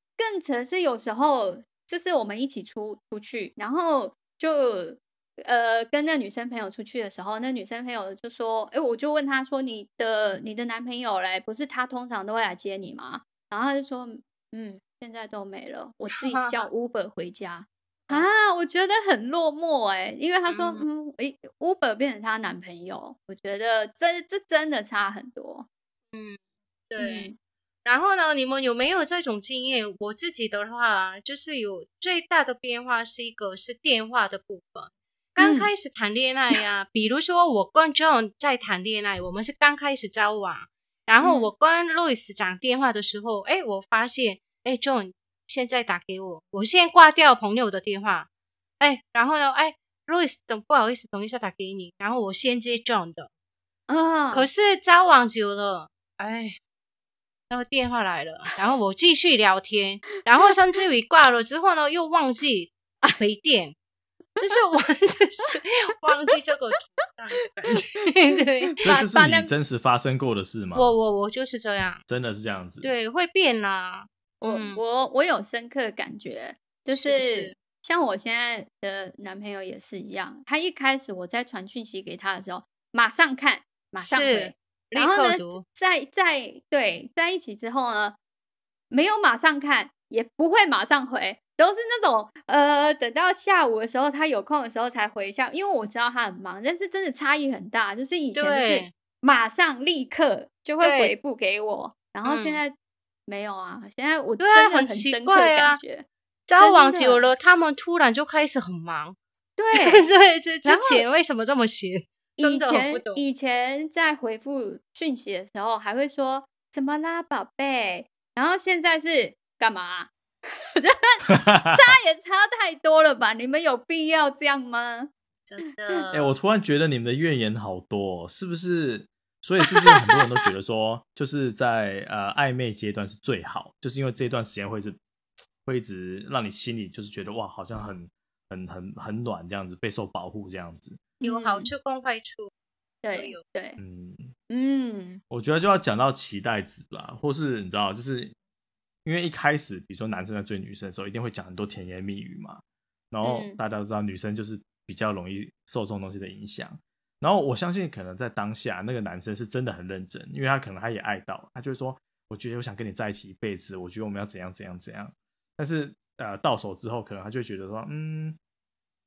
更扯的是有时候。就是我们一起出出去，然后就呃跟那女生朋友出去的时候，那女生朋友就说：“哎，我就问他说，你的你的男朋友嘞？不是他通常都会来接你吗？”然后他就说：“嗯，现在都没了，我自己叫 Uber 回家啊。”我觉得很落寞哎，因为他说：“嗯，哎，Uber 变成她男朋友，我觉得这这真的差很多。”嗯，对。嗯然后呢，你们有没有这种经验？我自己的话，就是有最大的变化是一个是电话的部分。刚开始谈恋爱呀、啊，嗯、比如说我跟 John 在谈恋爱，我们是刚开始交往，然后我跟 Louis 讲电话的时候，哎、嗯，我发现，哎，John 现在打给我，我先挂掉朋友的电话，哎，然后呢，哎，Louis 等不好意思，等一下打给你，然后我先接 John 的，啊，可是交往久了，哎。那个电话来了，然后我继续聊天，然后甚至于挂了之后呢，又忘记回电，就是完全 是忘记这个感觉。对，所以这是你真实发生过的事吗？我我我就是这样，真的是这样子。对，会变啦。我我我有深刻的感觉，就是像我现在的男朋友也是一样，他一开始我在传讯息给他的时候，马上看，马上回。然后呢，在在对在一起之后呢，没有马上看，也不会马上回，都是那种呃，等到下午的时候，他有空的时候才回一下。因为我知道他很忙，但是真的差异很大，就是以前是马上立刻就会回复给我，然后现在没有啊。现在我真的很深刻的感觉，交往久了，他们突然就开始很忙。对对，这之前为什么这么闲？以前以前在回复讯息的时候，还会说怎么啦，宝贝？然后现在是干嘛？差 也差太多了吧？你们有必要这样吗？真的？哎、欸，我突然觉得你们的怨言好多，是不是？所以是不是很多人都觉得说，就是在呃暧昧阶段是最好，就是因为这段时间会是会一直让你心里就是觉得哇，好像很很很很暖这样子，备受保护这样子。有好处跟坏处，对对，嗯。嗯，我觉得就要讲到期待值吧，或是你知道，就是因为一开始，比如说男生在追女生的时候，一定会讲很多甜言蜜语嘛，然后大家都知道女生就是比较容易受这种东西的影响，然后我相信可能在当下那个男生是真的很认真，因为他可能他也爱到，他就会说，我觉得我想跟你在一起一辈子，我觉得我们要怎样怎样怎样，但是呃到手之后，可能他就会觉得说，嗯。